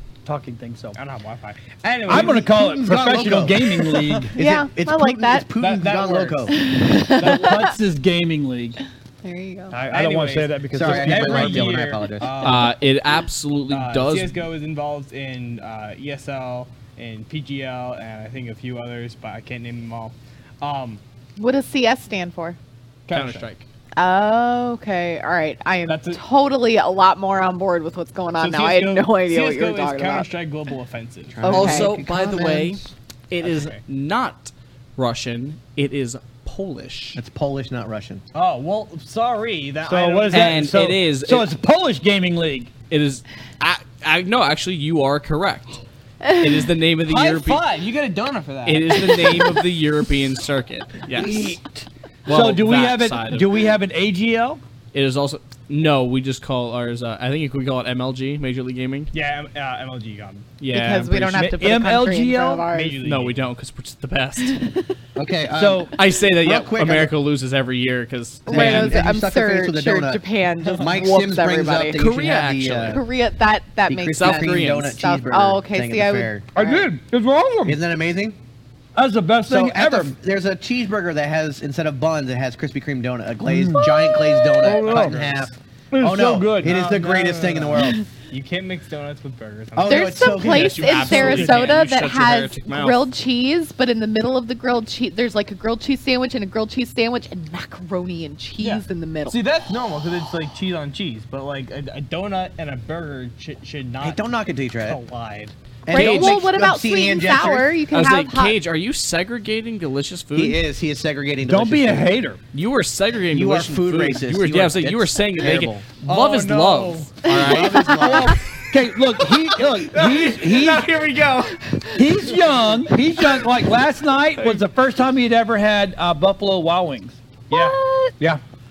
talking thing. So I don't have Wi-Fi. Anyway, I'm gonna call it Putin's gone professional loco. gaming league. Is Yeah, it, it's I like Putin, that. It's Putin That- that gone works. loco. That's his gaming league. There you go. I, I don't want to say Anyways, that because those sorry, people I had my are every Lord Dylan, I year, apologize. Uh, it absolutely uh, does. CS:GO is involved in uh, ESL and PGL and I think a few others, but I can't name them all. Um, What does CS stand for? Counter Strike. Okay, all right. I am That's it. totally a lot more on board with what's going on so now. I had CS:GO no idea what you were CS:GO talking is about. Counter-Strike Global Offensive. Okay. Also, Good by the way, comments. it is okay. not Russian. It is Polish. That's Polish, not Russian. Oh well, sorry. That So item- what is that? And so, it is- So it- it's a Polish gaming league. It is. I, I no, actually, you are correct. It is the name of the European. You get a donut for that. It is the name of the European circuit. Yes. so do we that have side it? of Do we have an AGL? It is also no. We just call ours. Uh, I think we call it MLG, Major League Gaming. yeah, um, uh, MLG got him. Yeah, Because I'm we pretty don't sure- have to put a country in front MLGL? of ours. Major League. No, we don't, because we're just the best. Okay. Um, So I say that. Yeah, Real quick, I- America loses every year because Wait, uh, Man, I and you am suck your face sure, with a sure donut. Japan just Mike whoops Sims brings everybody. up that you should Korea, have the, uh, actually. Korea, that that the makes Krispy South Kreme sense. Koreans. donut Stuff- cheeseburger oh, okay, thing at see, the I would- fair. I did. It's awesome. Isn't that amazing? That's the best So thing at the ever. f- there's a cheeseburger that has instead of buns, it has Krispy Kreme donut, a glazed giant glazed donut Oh, no. cut in half. It is oh no, so good. It is No, the no, greatest no, thing no. in the world. You can't mix donuts with burgers. Oh, sorry. no, There's it's so some good. Yes, place in you absolutely can. Sarasota You that shut your has heretic mouth. grilled cheese, but in the middle of the grilled cheese, there's like a grilled cheese sandwich and a grilled cheese sandwich and macaroni and cheese Yeah. in the middle. See, that's normal because it's like cheese on cheese, but like a, a donut and a burger sh- should not Hey, don't knock it till you try it. collide. And right? don't Well, make what about obscene sweet and gestures. sour? You I can was have like, hot. Cage, are you segregating delicious food? He is. He is segregating. Don't be a delicious food. hater. You were segregating You are delicious food racist. You were, You yeah, are- I was like, you were that's saying that they can, terrible. love Oh, is no. love. All right. Love is love. Okay, look, he look, he's he's here we go. he's young. He's young. Like last night was the first time he'd ever had uh, Buffalo Wild Wings. What? Yeah.